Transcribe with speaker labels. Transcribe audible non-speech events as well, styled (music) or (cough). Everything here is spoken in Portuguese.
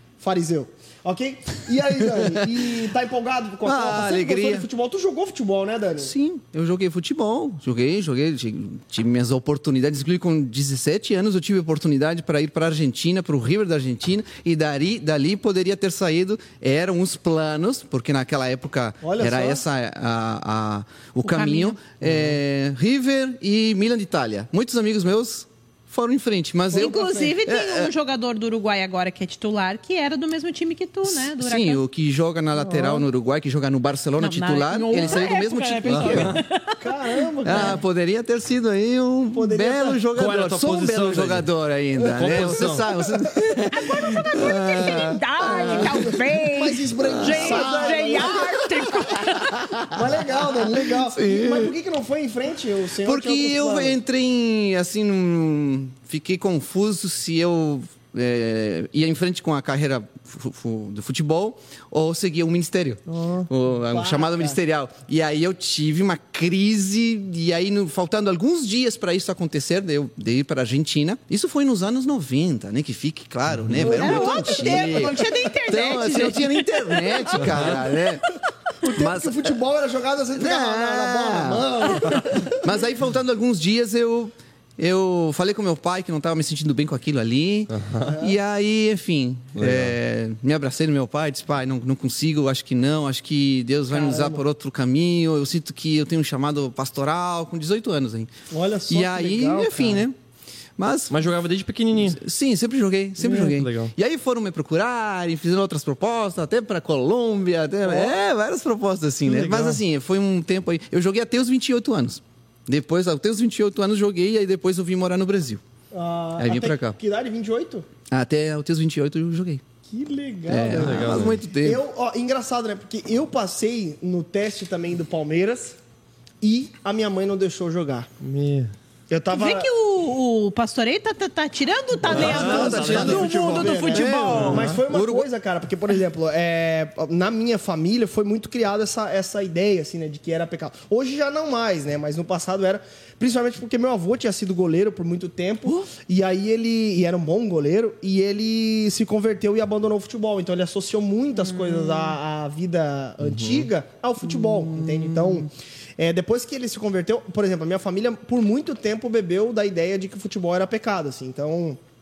Speaker 1: Fariseu. Ok? E aí, Dani? E tá empolgado com a
Speaker 2: Ah,
Speaker 1: Copa? Sempre
Speaker 2: alegria.
Speaker 1: de futebol? Tu jogou futebol, né, Dani?
Speaker 2: Sim, eu joguei futebol, joguei, joguei, tive minhas oportunidades, inclusive com 17 anos eu tive oportunidade para ir para a Argentina, para o River da Argentina, e dali, dali poderia ter saído, eram os planos, porque naquela época
Speaker 1: Olha
Speaker 2: era
Speaker 1: só.
Speaker 2: essa a, a- o,
Speaker 3: caminho.
Speaker 2: caminho, é, River e Milan de Itália. Muitos amigos meus foram em frente, mas eu...
Speaker 3: Inclusive, tem
Speaker 2: É,
Speaker 3: um jogador do Uruguai agora que é titular, que era do mesmo time que tu, né? Do
Speaker 2: Sim,
Speaker 3: Huracan.
Speaker 2: o que joga na lateral no Uruguai, que joga no Barcelona
Speaker 3: Não, na-
Speaker 2: titular,
Speaker 3: em
Speaker 2: ele saiu do mesmo
Speaker 3: época, né,
Speaker 2: time. (laughs)
Speaker 1: Caramba, cara.
Speaker 2: Ah, poderia ter sido aí um
Speaker 1: Poderia
Speaker 2: belo jogador.
Speaker 4: tua
Speaker 2: Sou um belo jogador ainda,
Speaker 4: Qual
Speaker 2: né?
Speaker 4: posição?
Speaker 2: Você sabe. Você...
Speaker 3: Idade, talvez.
Speaker 1: Mas esbranquiçado. (laughs) Mas legal, Dani, legal. E- Mas por que, que não foi em frente o senhor?
Speaker 2: Porque
Speaker 1: tinha
Speaker 2: eu entrei em, assim, num... fiquei confuso se eu é, ia em frente com a carreira do futebol ou seguia o ministério, o, o
Speaker 1: Baca.
Speaker 2: chamado ministerial. E aí eu tive uma crise e aí no- faltando alguns dias para isso acontecer, eu dei para a Argentina. Isso foi nos anos 90, né? Que fique claro, né? Era,
Speaker 3: Era
Speaker 2: muito
Speaker 3: outro
Speaker 2: antigo.
Speaker 3: tempo, não tinha nem internet,
Speaker 2: Então, assim, não tinha nem internet, cara, né?
Speaker 1: O tempo que o futebol era jogado assim, ficava na, na bola na mão.
Speaker 2: Mas aí, faltando alguns dias, eu, eu falei com meu pai que não estava me sentindo bem com aquilo ali. E aí, enfim, é, me abracei no meu pai, disse, pai, não, não consigo, acho que não, acho que Deus vai me usar
Speaker 1: Caramba.
Speaker 2: por outro caminho. Eu sinto que eu tenho um chamado pastoral com 18 anos, hein?
Speaker 1: Olha só
Speaker 2: E
Speaker 1: que
Speaker 2: aí,
Speaker 1: legal,
Speaker 2: enfim,
Speaker 1: cara.
Speaker 2: né? Mas
Speaker 4: Mas jogava desde pequenininho.
Speaker 2: Sim, sempre joguei, sempre
Speaker 4: É,
Speaker 2: joguei.
Speaker 4: legal.
Speaker 2: E aí foram me procurar e fizeram outras propostas, até para Colômbia, até, é, várias propostas assim, né?
Speaker 1: legal.
Speaker 2: Mas assim, foi um tempo aí. Eu joguei até os 28 anos. Depois, até os 28 anos joguei e aí depois eu vim morar no Brasil.
Speaker 1: Ah,
Speaker 2: Aí vim
Speaker 1: até
Speaker 2: pra cá.
Speaker 1: Que idade? 28?
Speaker 2: Até até os 28 eu joguei.
Speaker 1: Que legal,
Speaker 2: É,
Speaker 1: velho.
Speaker 2: faz
Speaker 4: né?
Speaker 2: muito tempo.
Speaker 1: Eu, ó, engraçado, né? Porque eu passei no teste também do Palmeiras e a minha mãe não deixou jogar.
Speaker 4: Me...
Speaker 1: Eu tava.
Speaker 3: Vê que o, o pastorei tá, tá, tá tirando o talento
Speaker 1: Ah, tá tirando
Speaker 3: do
Speaker 1: futebol,
Speaker 3: mundo do
Speaker 1: né?
Speaker 3: futebol.
Speaker 1: É, mas foi uma
Speaker 2: Uruguai-
Speaker 1: coisa, cara, porque, por exemplo, é, na minha família foi muito criada essa, essa ideia, assim, né, de que era pecado. Hoje já não mais, né, mas no passado era, principalmente porque meu avô tinha sido goleiro por muito tempo, e aí ele, e era um bom goleiro, e ele se converteu e abandonou o futebol, então ele associou muitas coisas à, à vida antiga ao futebol, entende? Então... É, depois que ele se converteu, por exemplo, a minha família por muito tempo bebeu da ideia de que o futebol era pecado, assim. Então,